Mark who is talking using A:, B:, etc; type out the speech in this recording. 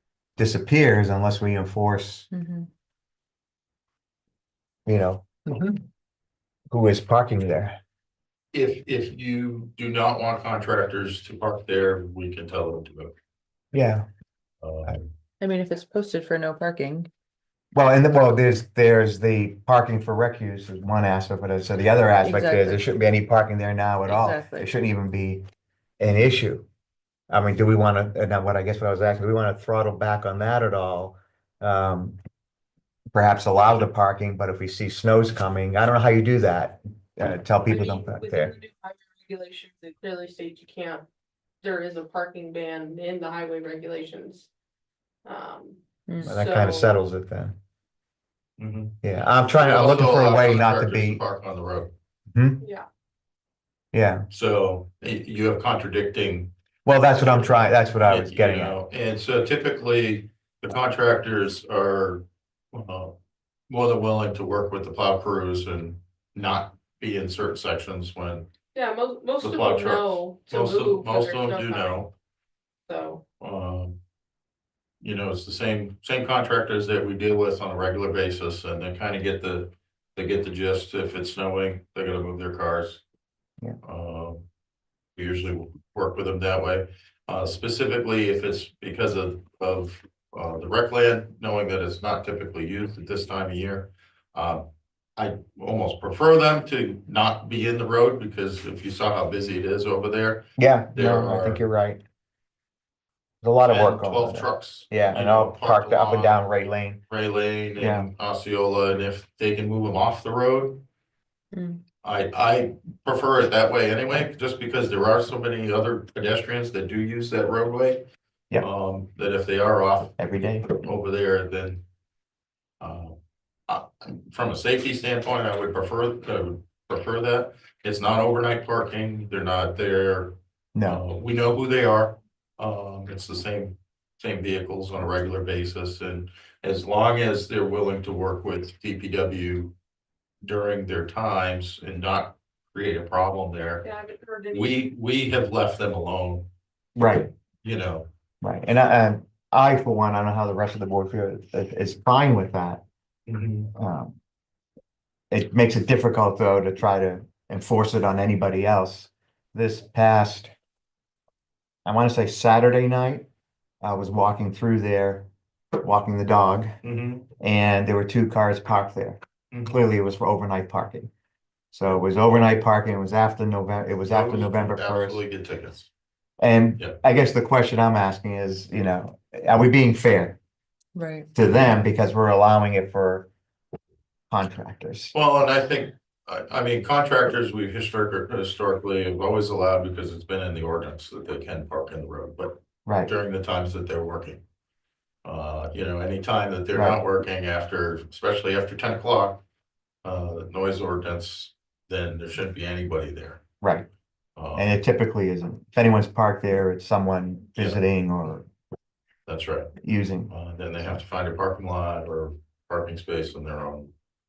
A: disappears unless we enforce,
B: Mhm.
A: you know,
B: Mm-hmm.
A: who is parking there.
C: If, if you do not want contractors to park there, we can tell them to go.
A: Yeah.
C: Um,
B: I mean, if it's posted for no parking,
A: Well, and the, well, there's, there's the parking for rec use is one aspect, but uh, so the other aspect is there
B: Exactly.
A: shouldn't be any parking there now at all.
B: Exactly.
A: It shouldn't even be an issue. I mean, do we want to, and now what I guess what I was asking, do we want to throttle back on that at all? Um, perhaps allow the parking, but if we see snows coming, I don't know how you do that. Uh, tell people don't park there.
D: Within the new highway Regulations, it clearly states you can't, there is a parking ban in the highway regulations. Um,
B: Mm.
A: Well, That kind of
D: So-
A: settles it then.
C: mhm.
A: Yeah, I'm trying, I'm looking
C: Also
A: for a
C: allow
A: way not to
C: contractors
A: be,
C: Park on the road,
D: yeah,
A: yeah,
C: so y- you have contradicting.
A: well, that's what I'm trying, that's what I was
C: you
A: getting at.
C: know, And so typically, the contractors are, uh, more than willing to work with the plow crews and not be in certain sections when,
D: yeah, most, most
C: The
D: of them
C: plow trucks.
D: know to
C: most
D: move.
C: of,
D: when
C: most
D: there's
C: of them
D: no
C: do
D: sign,
C: know.
D: So,
C: Um, you know, it's the same, same contractors that we deal with on a regular basis and they kind of get the, they get the gist. If it's snowing, they're gonna move their cars.
A: Yeah.
C: Um, we usually work with them that way. Uh, specifically if it's because of, of, uh, the rec land, knowing that it's not typically used at this time of year. Um, I almost prefer them to not be in the road because if you saw how busy it is over there.
A: Yeah,
C: There
A: no, I think
C: are-
A: you're right. There's a lot of work
C: and
A: going on
C: Twelve
A: there.
C: trucks.
A: Yeah,
C: you
A: and
C: know,
A: all parked up and
C: along
A: down Ray Lane.
C: Ray Lane
A: Yeah.
C: and Osceola, and if they can move them off the road.
B: Mm.
C: I, I prefer it that way anyway, just because there are so many other pedestrians that do use that roadway.
A: Yeah.
C: Um, that if they are off
A: Every day.
C: over there, then. Uh, I- from a safety standpoint, I would prefer, I would prefer that. It's not overnight parking, they're not there.
A: No,
C: Uh, we know who they are. Um, it's the same, same vehicles on a regular basis and as long as they're willing to work with DPW during their times and not create a problem there,
D: yeah, I haven't heard any.
C: we, we have left them alone,
A: right,
C: you know.
A: right. And I, um, I, for one, I don't know how the rest of the board feels, is, is fine with that. Um, it makes it difficult though to try to enforce it on anybody else. This past, I want to say Saturday night, I was walking through there, walking the dog,
C: Mhm.
A: and there were two cars parked there.
C: Mhm.
A: Clearly, it was for overnight parking. So it was overnight parking. It was after November, it was after
C: Those
A: November first.
C: Absolutely get tickets.
A: And
C: Yeah.
A: I guess the question I'm asking is, you know, are we being fair
B: Right.
A: to them because we're allowing it for contractors?
C: Well, and I think, I, I mean, contractors, we've historically, historically have always allowed because it's been in the ordinance that they can park in the road, but
A: Right.
C: during the times that they're working. Uh, you know, any time that they're
A: Right.
C: not working after, especially after ten o'clock, uh, the noise ordinance, then there shouldn't be anybody there.
A: Right,
C: Uh,
A: and it typically isn't. If anyone's parked there, it's someone
C: Yeah.
A: visiting or
C: that's right.
A: using.
C: Uh, then they have to find a parking lot or parking space in their own